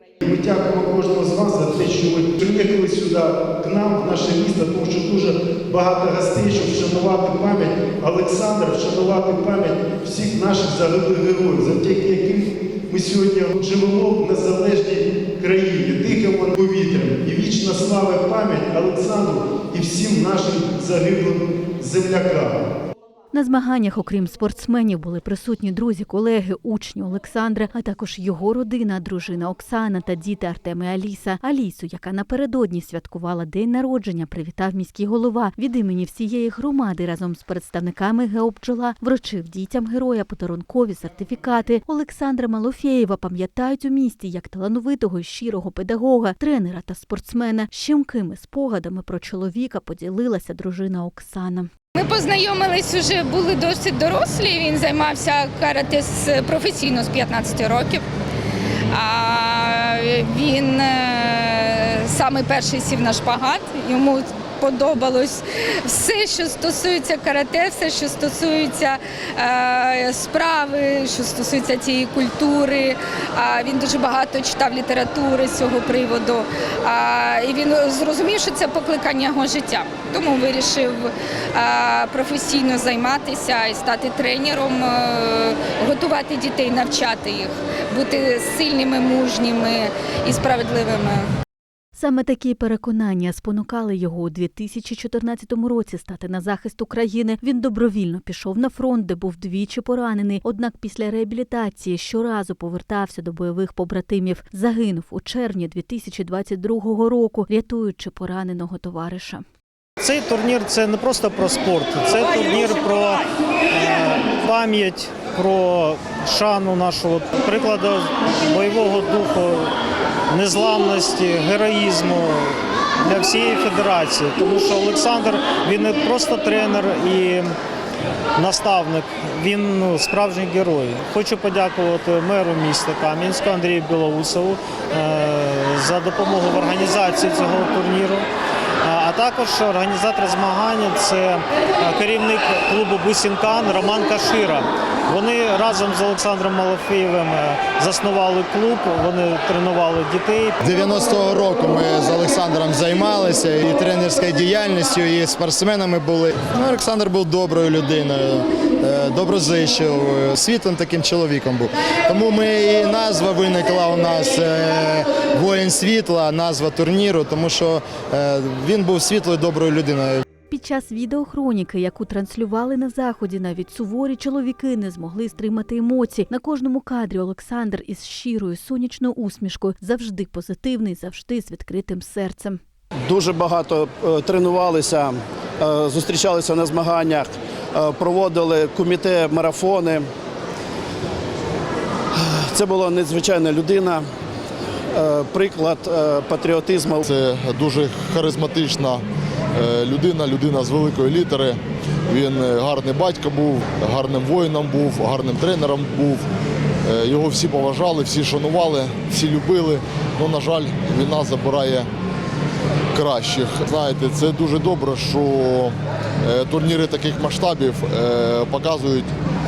Ми дякуємо кожному з вас за те, що ви приїхали сюди к нам, в наше місто, тому що дуже багато гостей, щоб вшанувати пам'ять Олександра, вшанувати пам'ять всіх наших загиблих героїв, завдяки яким ми сьогодні живемо в незалежній країні, дихаємо повітрям. І вічна слава пам'ять Олександру і всім нашим загиблим землякам. На змаганнях, окрім спортсменів, були присутні друзі, колеги, учні Олександра, а також його родина, дружина Оксана та діти Артем і Аліса. Алісу, яка напередодні святкувала день народження, привітав міський голова від імені всієї громади разом з представниками Геобджола вручив дітям героя подарункові сертифікати. Олександра Малофєєва пам'ятають у місті як талановитого і щирого педагога, тренера та спортсмена. Щемкими спогадами про чоловіка поділилася дружина Оксана. Ми познайомились уже були досить дорослі. Він займався карате професійно з 15 років. А він е, саме перший сів на шпагат. Йому подобалось все, що стосується карате, все, що стосується е, справи, що стосується цієї культури. А він дуже багато читав літератури з цього приводу. А, і він зрозумів, що це покликання його життя. Тому вирішив е, професійно займатися і стати тренером, е, готувати дітей, навчати їх, бути сильними, мужніми і справедливими. Саме такі переконання спонукали його у 2014 році стати на захист України. Він добровільно пішов на фронт, де був двічі поранений. Однак після реабілітації щоразу повертався до бойових побратимів. Загинув у червні 2022 року, рятуючи пораненого товариша. Цей турнір це не просто про спорт, це турнір про е, пам'ять, про шану нашого прикладу бойового духу, незламності, героїзму для всієї федерації. Тому що Олександр він не просто тренер і наставник, він ну, справжній герой. Хочу подякувати меру міста Кам'янського Андрію Білоусову е, за допомогу в організації цього турніру. Також організатор змагань це е, керівник клубу Бусінкан Роман Кашира. Вони разом з Олександром Малофєєвим е, заснували клуб, вони тренували дітей. 90-го року ми з Олександром займалися і тренерською діяльністю, і спортсменами були. Ну, Олександр був доброю людиною, е, доброзичливою, світлим таким чоловіком був. Тому ми і назва виникла у нас Воїн світла, назва турніру, тому що він був світлою доброю людиною. Під час відеохроніки, яку транслювали на заході, навіть суворі чоловіки не змогли стримати емоцій. На кожному кадрі Олександр із щирою сонячною усмішкою, завжди позитивний, завжди з відкритим серцем. Дуже багато е, тренувалися, е, зустрічалися на змаганнях, е, проводили куміте, марафони. Це була незвичайна людина, приклад е, патріотизму. Це дуже харизматична е, людина, людина з великої літери. Він е, гарний батько був, гарним воїном був, гарним тренером був. Е, Його всі поважали, всі шанували, всі любили. Ну, на жаль, війна забирає кращих. Знаєте, це дуже добре, що е, турніри таких масштабів е, показують